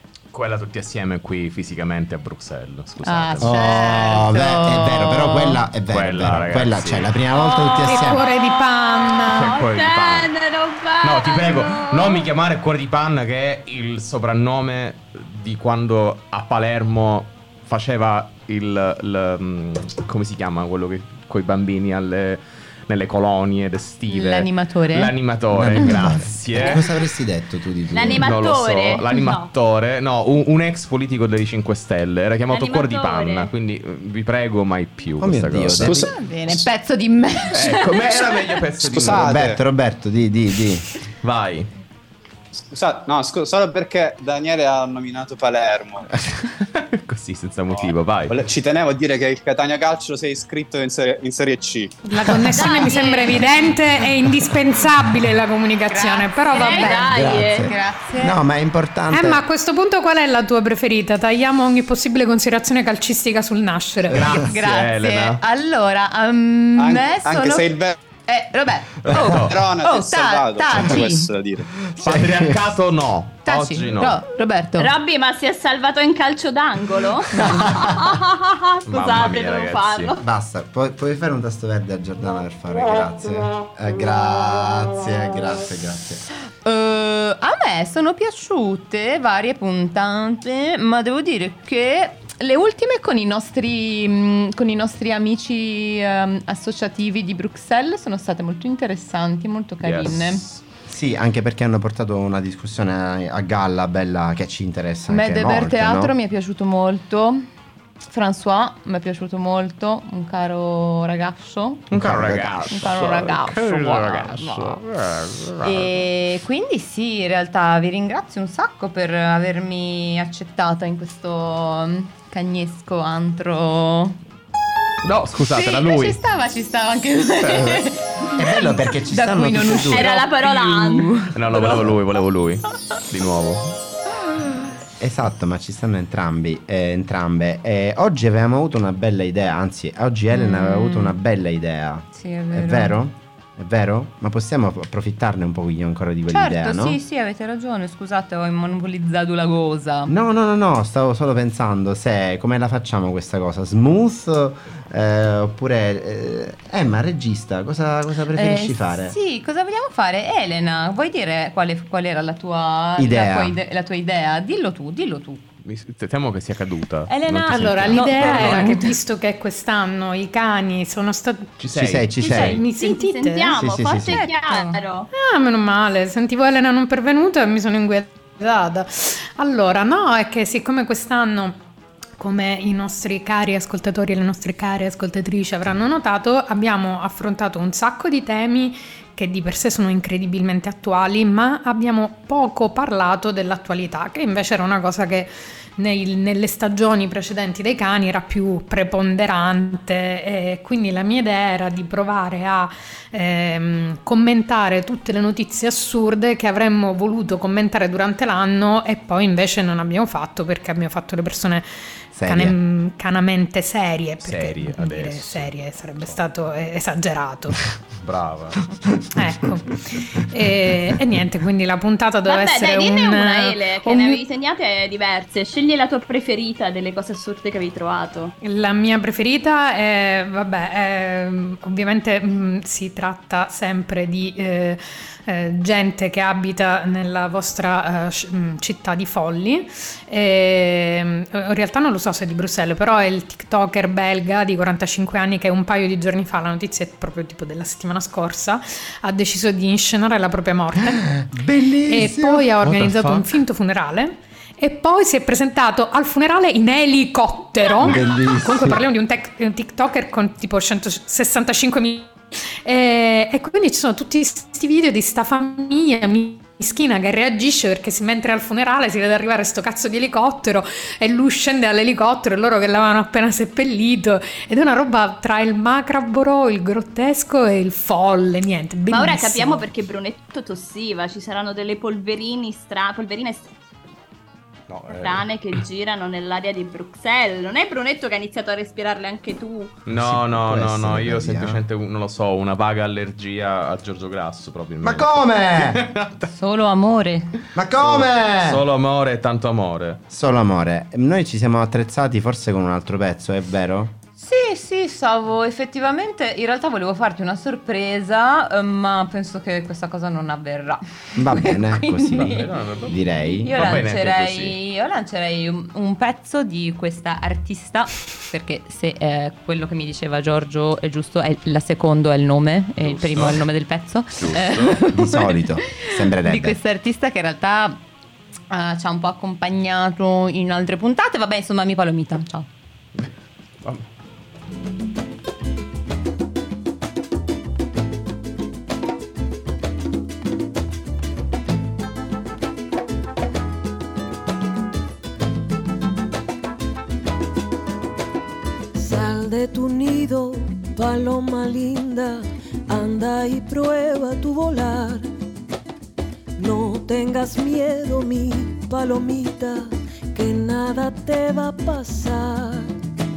Quella tutti assieme qui fisicamente a Bruxelles. Ah, Scusate. sì. Oh, Certo. beh, è vero, però quella è vero, Quella, è vero, ragazzi. quella, cioè la prima volta tutti Oh, che Che assieme. cuore di panna. Che cuore di panna. Tenero, No, ti prego, bello. non mi chiamare Cuore di Panna che è il soprannome di quando a Palermo faceva il, il, mm, come si chiama quello che coi bambini alle- nelle colonie estive. L'animatore? L'animatore, Mamma mia. E grazie. Cosa avresti detto tu di tu? L'anima- Non lo so, L'animatore? l'animatore, no, un, un ex politico dei 5 Stelle, era chiamato Cuore di L'animatore. Panna, quindi eh, vi prego mai più Oh questa mio Dio, cosa. dai. Scusa- Va bene, pezzo di me. Ecco, me era meglio pezzo di Scusate. Roberto, Roberto, di, di, di. me. Vai. Scusa, no, scusa, solo perché Daniele ha nominato Palermo. Così, senza motivo, vai. Vole- Ci tenevo a dire che il Catania Calcio sei iscritto in Serie, in serie C. La connessione Dai. mi sembra evidente e indispensabile la comunicazione, però va Grazie. Eh, bene. Dai, Grazie. grazie. No, ma è importante. Emma, a questo punto qual è la tua preferita? Tagliamo ogni possibile considerazione calcistica sul nascere. Grazie, Grazie. Elena. Allora, a me Anche, Mm, sono... anche se il vero Eh, vabbè. Oh, padrone oh, ti ha salvato, c'è anche taci. questo da dire. Patriarcato no. Taci. Oggi no. Ro- Roberto. Certo. Robby, ma si è salvato in calcio d'angolo? Mamma mia, Scusate, devo ragazzi. farlo. Basta, puoi, puoi fare un tasto verde a Giordano per fare grazie. Eh, grazie, grazie, grazie. Eh, a me sono piaciute varie puntate, ma devo dire che le ultime con i nostri, mm, con i nostri amici ehm, associativi di Bruxelles sono state molto interessanti, molto carine. Yes. Sì, anche perché hanno portato una discussione a galla bella che ci interessa anche Medeber molto, Teatro no? mi è piaciuto molto. François mi è piaciuto molto, un caro ragazzo. Un caro ragazzo. Un caro ragazzo, Un caro Eh, guarda. ragazzo. E quindi sì, in realtà vi ringrazio un sacco per avermi accettata in questo mm, cagnesco antro. No, scusate, Sì, era Ci lui. Eh, stava, ci stava anche lui. È bello perché ci Da stanno cui non tutti e uscirò due. Era la parola più. antro. No, no, volevo lui, volevo lui. Di nuovo. Esatto, ma ci stanno entrambi, eh, entrambe. Eh, oggi avevamo avuto una bella idea, anzi, oggi Elena aveva Mm. avuto una bella idea. Sì, è È vero. vero? È vero? Ma possiamo approfittarne un po' io ancora di quell'idea, Certo, no? sì, sì, avete ragione. Scusate, ho monopolizzato la cosa. No, no, no, no, stavo solo pensando se come la facciamo questa cosa, smooth eh, oppure... Eh, Emma, regista, cosa, cosa preferisci Eh, fare? Sì, cosa vogliamo fare? Elena, vuoi dire quale, qual era la tua Idea. La tua, ide- la tua idea? Dillo tu, dillo tu. Mi- Temo che sia caduta. Elena- Non ti Allora, sento. No, l'idea no, no, era no. che visto che quest'anno i cani sono stati... Ci Ci sei, ci Sì, sei. Mi sì, ti sentite? sentiamo, Sì, sì, sì, forte sì. e chiaro. Ah, meno male, sentivo Elena non pervenuta e mi sono inguidata. Allora, no, è che siccome quest'anno, come i nostri cari ascoltatori e le nostre care ascoltatrici avranno notato, abbiamo affrontato un sacco di temi che di per sé sono incredibilmente attuali, ma abbiamo poco parlato dell'attualità, che invece era una cosa che nei- nelle stagioni precedenti dei cani era più preponderante e quindi la mia idea era di provare a ehm, commentare tutte le notizie assurde che avremmo voluto commentare durante l'anno e poi invece non abbiamo fatto perché abbiamo fatto le persone Serie. cane- mm, canamente serie. perché Serie, dire adesso. serie sarebbe stato eh, esagerato. Brava. ecco. E, e niente, quindi la puntata doveva Vabbè, essere dai, dinne un- una, Ele, che un- ne avevi segnate diverse. Scegli la tua preferita delle cose assurde che avevi trovato. La mia preferita è, vabbè, è- ovviamente mh, si tratta sempre di eh, eh, gente che abita nella vostra eh, sc- mh, città di folli. E, mh, in realtà non lo so se è di Bruxelles, però è il TikToker belga di 45 anni che un paio di giorni fa, la notizia è proprio tipo della settimana scorsa, ha deciso di inscenare la propria morte e Bellissimo! poi ha What the organizzato un fuck? finto funerale. E poi si è presentato al funerale in elicottero. Bellissimo. Comunque parliamo di un, tec- un TikToker con tipo 165 mila. E, e quindi ci sono tutti questi video di sta famiglia mischina che reagisce perché si- mentre al funerale si vede arrivare sto cazzo di elicottero e lui scende dall'elicottero e loro che l'avevano appena seppellito ed è una roba tra il macabro, il grottesco e il folle, niente, Ma ora bellissimo. capiamo perché Brunetto tossiva, ci saranno delle polverini stra- polverine Eh. No, eh, strane che girano nell'aria di Bruxelles. Non è Brunetto che ha iniziato a respirarle anche tu? No, Sì, no, può no, essere, no, io via. semplicemente non lo so, una vaga allergia a Giorgio Grasso Ma probabilmente. come? Solo amore. Ma come? Solo amore e tanto amore. Solo amore. Noi ci siamo attrezzati forse con un altro pezzo, è vero? Sì, sì, Savo, effettivamente in realtà volevo farti una sorpresa, eh, ma penso che questa cosa non avverrà. Va bene, così. Eh, Quindi- Direi. Io Va bene anche lancerei, così. io lancerei un, un pezzo di questa artista, perché se eh, quello che mi diceva Giorgio è giusto, è, la secondo è il nome, e il Giusto. primo è il nome del pezzo. Eh, Giusto. Di solito, sembrerebbe. Di questa artista che in realtà eh, ci ha un po' accompagnato in altre puntate. Vabbè, insomma, mi palomita. Ciao. Sal de tu nido, paloma linda, anda y prueba tu volar. No tengas miedo, mi palomita, que nada te va a pasar.